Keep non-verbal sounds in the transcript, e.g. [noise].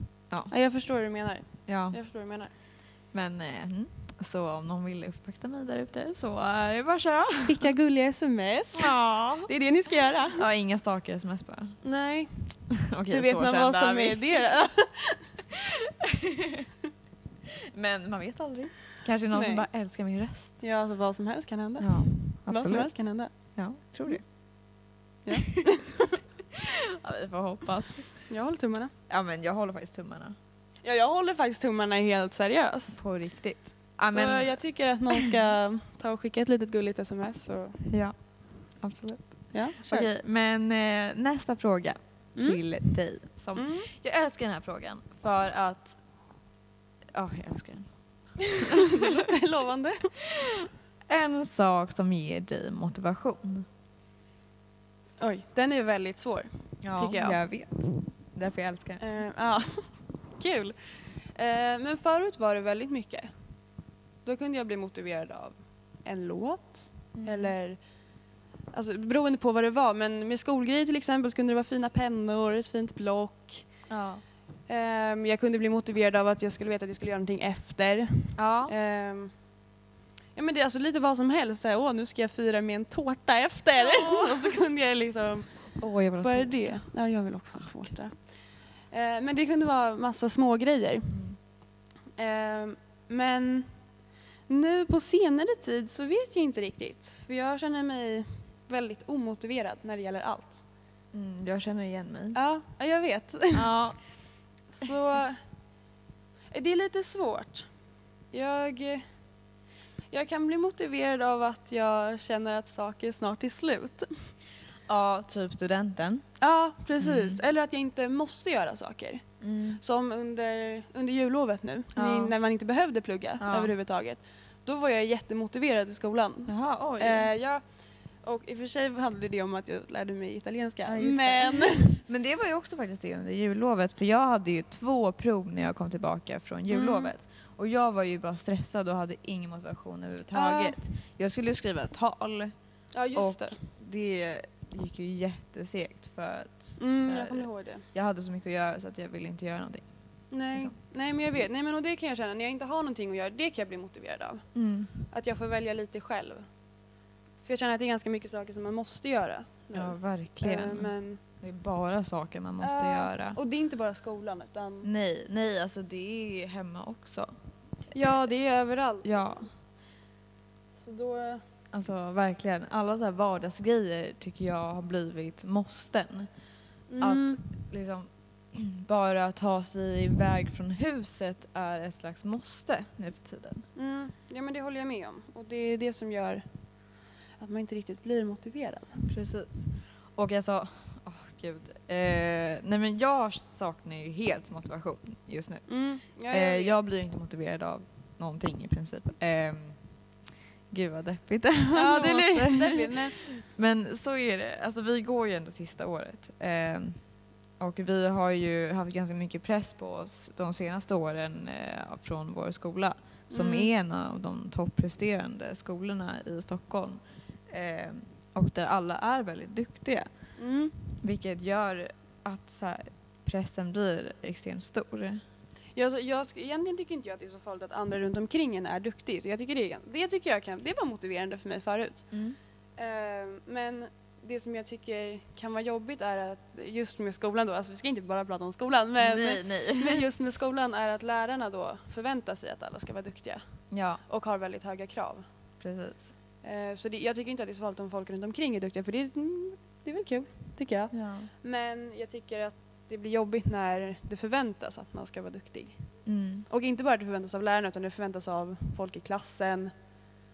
Ja. jag förstår hur du menar. Ja. Jag förstår hur du menar. Men eh, mm. så om någon vill uppvakta mig där ute så eh, är det bara att köra. Skicka gulliga sms. Ja. Det är det ni ska göra. [laughs] Ja, inga stalker sms bara. Nej, Okej, hur vet så man kända vad är som vi. är det Men man vet aldrig. Kanske någon som Nej. bara älskar min röst. Ja, alltså vad som helst kan hända. Ja, vad som helst kan hända. Ja, tror det. Ja. [laughs] ja, vi får hoppas. Jag håller tummarna. Ja, men jag håller faktiskt tummarna. Ja, jag håller faktiskt tummarna helt seriöst. På riktigt. Ja, Så men, jag tycker att någon ska ta och skicka ett litet gulligt sms. Och... ja absolut. Ja, kör. Okej, men eh, nästa fråga Mm. till dig. Som, Mm. Jag älskar den här frågan för att... Ja, jag älskar den. [laughs] Det låter lovande. En sak som ger dig motivation. Oj, den är väldigt svår. Ja, tycker jag. jag vet. Därför jag älskar den. Eh, ja, [laughs] kul. Eh, men förut var det väldigt mycket. Då kunde jag bli motiverad av en låt Mm. eller alltså, beroende på vad det var. Men med skolgrejer till exempel så kunde det vara fina pennor, ett fint block. Ja. Ehm, jag kunde bli motiverad av att jag skulle veta att jag skulle göra någonting efter. Ja. Ehm, ja men det är alltså lite vad som helst. Så här, Åh, nu ska jag fira med en tårta efter. [laughs] och så kunde jag liksom Åh, jag vill vad ha är två. det? Ja, jag vill också ha en tårta. Eh, men det kunde vara massa små grejer. Mm. Eh, men nu på senare tid så vet jag inte riktigt. För jag känner mig väldigt omotiverad när det gäller allt. Mm, jag känner igen mig. Ja, ja, jag vet. [laughs] [laughs] Ja. Så eh, det är lite svårt. Jag, eh, jag kan bli motiverad av att jag känner att saker snart är slut. ja, typ studenten. Ja, precis. Eller att jag inte måste göra saker. Som under, under jullovet nu, Ja. när- när man inte behövde plugga Ja. överhuvudtaget. Då var jag jättemotiverad i skolan. Jaha, oj. Eh, jag, och i och för sig handlade det om att jag lärde mig italienska. Ja, just det. [laughs] men Men det var ju också faktiskt det under jullovet för jag hade ju två prov när jag kom tillbaka från Mm. jullovet. Och jag var ju bara stressad och hade ingen motivation överhuvudtaget. Jag skulle ju skriva ett tal. ja, Och just det. Det gick ju jättesegt för att så Mm, här, jag kommer ihåg det. jag hade så mycket att göra så att jag ville inte göra någonting. Nej. Liksom. Nej, men jag vet. Nej, men och det kan jag känna. När jag inte har någonting att göra, det kan jag bli motiverad av. Att jag får välja lite själv. För jag känner att det är ganska mycket saker som man måste göra. nu. Ja, Eh, verkligen. men, Det är bara saker man måste Ja, göra. Och det är inte bara skolan utan... Nej, nej alltså det är hemma också. Ja, det är överallt. Ja. Så då... Alltså verkligen, alla så här vardagsgrejer tycker jag har blivit måsten. Mm. Liksom, [clears throat] bara ta sig iväg från huset är ett slags måste nu för tiden. Mm, ja men det håller jag med om. Och det är det som gör att man inte riktigt blir motiverad. Precis. Och jag sa, åh gud. Eh, nej men jag saknar ju helt motivation just nu. Mm. Ja, Eh, jag blir ju inte motiverad av någonting i princip. Eh, gud vad deppigt det här ja, [laughs] det låter. är deppigt, men Men så är det. Alltså, vi går ju ändå sista året. Ehm, och vi har ju haft ganska mycket press på oss de senaste åren eh, från vår skola som Mm. är en av de toppresterande skolorna i Stockholm. Ehm, och där alla är väldigt duktiga mm. vilket gör att så här, pressen blir extremt stor. jag, jag, sk- egentligen tycker inte jag att det är så farligt att andra runt omkring en är duktig. Så jag tycker det, det tycker jag kan, det var motiverande för mig förut. Eh, men det som jag tycker kan vara jobbigt är att just med skolan då, alltså vi ska inte bara prata om skolan men, nej, nej. men just med skolan är att lärarna då förväntar sig att alla ska vara duktiga Ja, och har väldigt höga krav. precis. Eh, Så det, jag tycker inte att det är så farligt om folk runt omkring är duktiga för det, mm, det är väl kul, tycker jag. Ja. Men jag tycker att det blir jobbigt när det förväntas att man ska vara duktig. Mm. Och inte bara det förväntas av lärarna utan det förväntas av folk i klassen,